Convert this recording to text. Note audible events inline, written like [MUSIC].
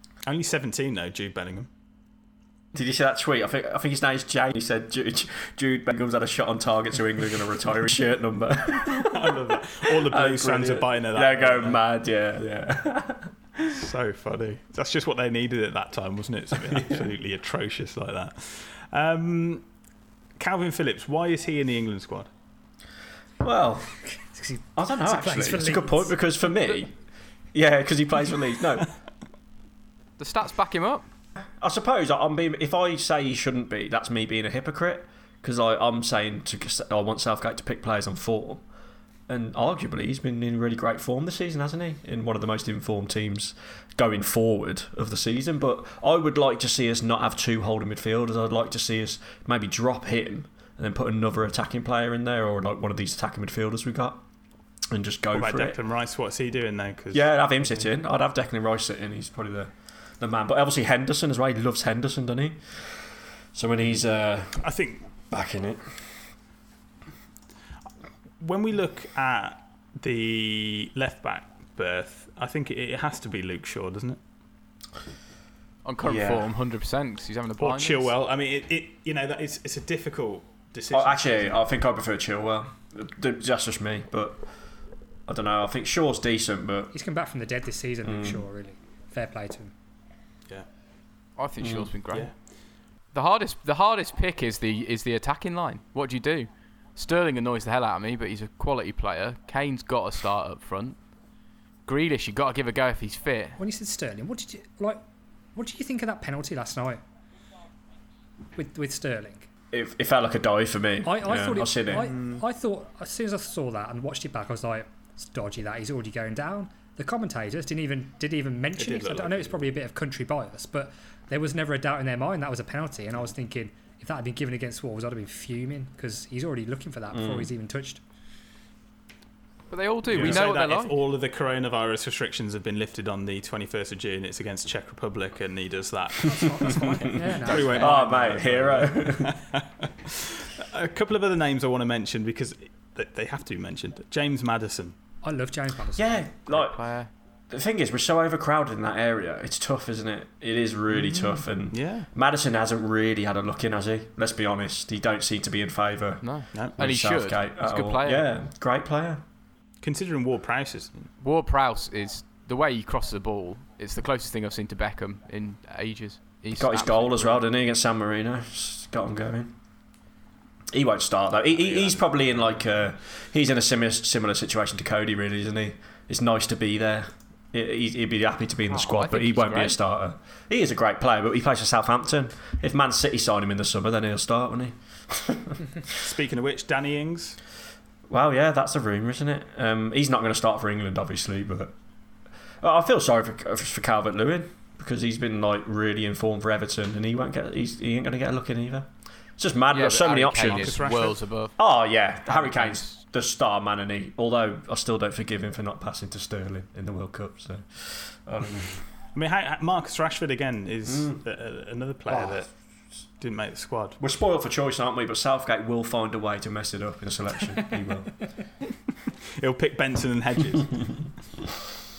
Only seventeen though, Jude Bellingham. Did you see that tweet? I think I think his name's Jay. He said Jude, Jude Bellingham's had a shot on target, so England are going to retire his [LAUGHS] shirt number. I love that. All the [LAUGHS] Oh, Blues fans are brilliant. buying her that. They're going mad. Yeah, yeah. So funny. That's just what they needed at that time, wasn't it? Something [LAUGHS] absolutely atrocious like that. Um, Kalvin Phillips, why is he in the England squad? Well, he- I don't know. He Actually, plays for it's a good point because for me, yeah, because he plays for Leeds. No, The stats back him up. I suppose I'm being. If I say he shouldn't be, that's me being a hypocrite because I'm saying to I want Southgate to pick players on form, and arguably he's been in really great form this season, hasn't he? In one of the most informed teams going forward of the season. But I would like to see us not have two holding midfielders. I'd like to see us maybe drop him and then put another attacking player in there, or like one of these attacking midfielders we got, and just go What for about it. Declan Rice? What's he doing there? Cause Yeah, I'd have him sit in. I'd have Declan Rice sit in. He's probably the, the man. But obviously Henderson as well. He loves Henderson, doesn't he? So when he's uh, I think back in it, when we look at the left back berth, I think it, it has to be Luke Shaw, doesn't it? On current Yeah. form, 100%, because he's having a Or blindness. Chilwell. I mean, it, it you know that it's it's a difficult decision. oh, actually, I think I prefer Chilwell. That's just me, but I don't know. I think Shaw's decent, but he's come back from the dead this season. Mm. I'm sure, really. Fair play to him. yeah. I think Shaw's been great. Yeah. The hardest, the hardest pick is the is the attacking line. What do you do? Sterling annoys the hell out of me, but he's a quality player. Kane's got to start up front. Grealish, you've got to give a go if he's fit. When you said Sterling, what did you like? What did you think of that penalty last night with with Sterling? it, it felt like a dive for me. I, I yeah, thought I've it. seen it. I, I thought as soon as I saw that and watched it back, I was like, "It's dodgy that he's already going down." The commentators didn't even didn't even mention did it. I, look I like know it. it's probably a bit of country bias, but there was never a doubt in their mind that was a penalty. And I was thinking, if that had been given against Wolves, I'd have been fuming because he's already looking for that Mm. before he's even touched. But they all do. You we say know what that they're if like. all of the coronavirus restrictions have been lifted on the 21st of June, it's against Czech Republic, and he does that. That's fine. [LAUGHS] Yeah, no, We Oh, mate, hero. A couple of other names I want to mention because they have to be mentioned. James Maddison. I love James Maddison. yeah, like Player. The thing is, we're so overcrowded in that area. It's tough, isn't it? It is really mm. tough. And Yeah. Maddison hasn't really had a look in, has he? Let's be honest. He don't seem to be in favour. No. No. And with he should. He's a good all. player. Yeah, great player. Considering Ward Prowse is Ward Prowse is the way he crosses the ball. It's the closest thing I've seen to Beckham in ages. He's Got his goal as well, didn't he, against San Marino? Just got him going. He won't start though. He, he, he's probably in like a, he's in a similar similar situation to Coady, really, isn't he? It's nice to be there. He- He'd be happy to be in the Oh, squad, but he won't be a starter. He is a great player, but he plays for Southampton. If Man City sign him in the summer, then he'll start, won't he? [LAUGHS] Speaking of which, Danny Ings. Well, yeah, that's a rumour, isn't it? Um, he's not going to start for England, obviously, but I feel sorry for for Calvert Lewin because he's been like really informed for Everton, and he won't get he's, he ain't going to get a look in either. It's just mad. Yeah, We've got so many Kane options. worlds above. Oh yeah, Harry Kane's- Kane's the star man, and he. Although I still don't forgive him for not passing to Sterling in the World Cup. So I. [LAUGHS] I mean, Marcus Rashford again is a, a- another player Oh. that didn't make the squad. we're spoiled for choice, aren't we? But Southgate will find a way to mess it up in a selection. [LAUGHS] he will. He'll pick Benson and Hedges. [LAUGHS]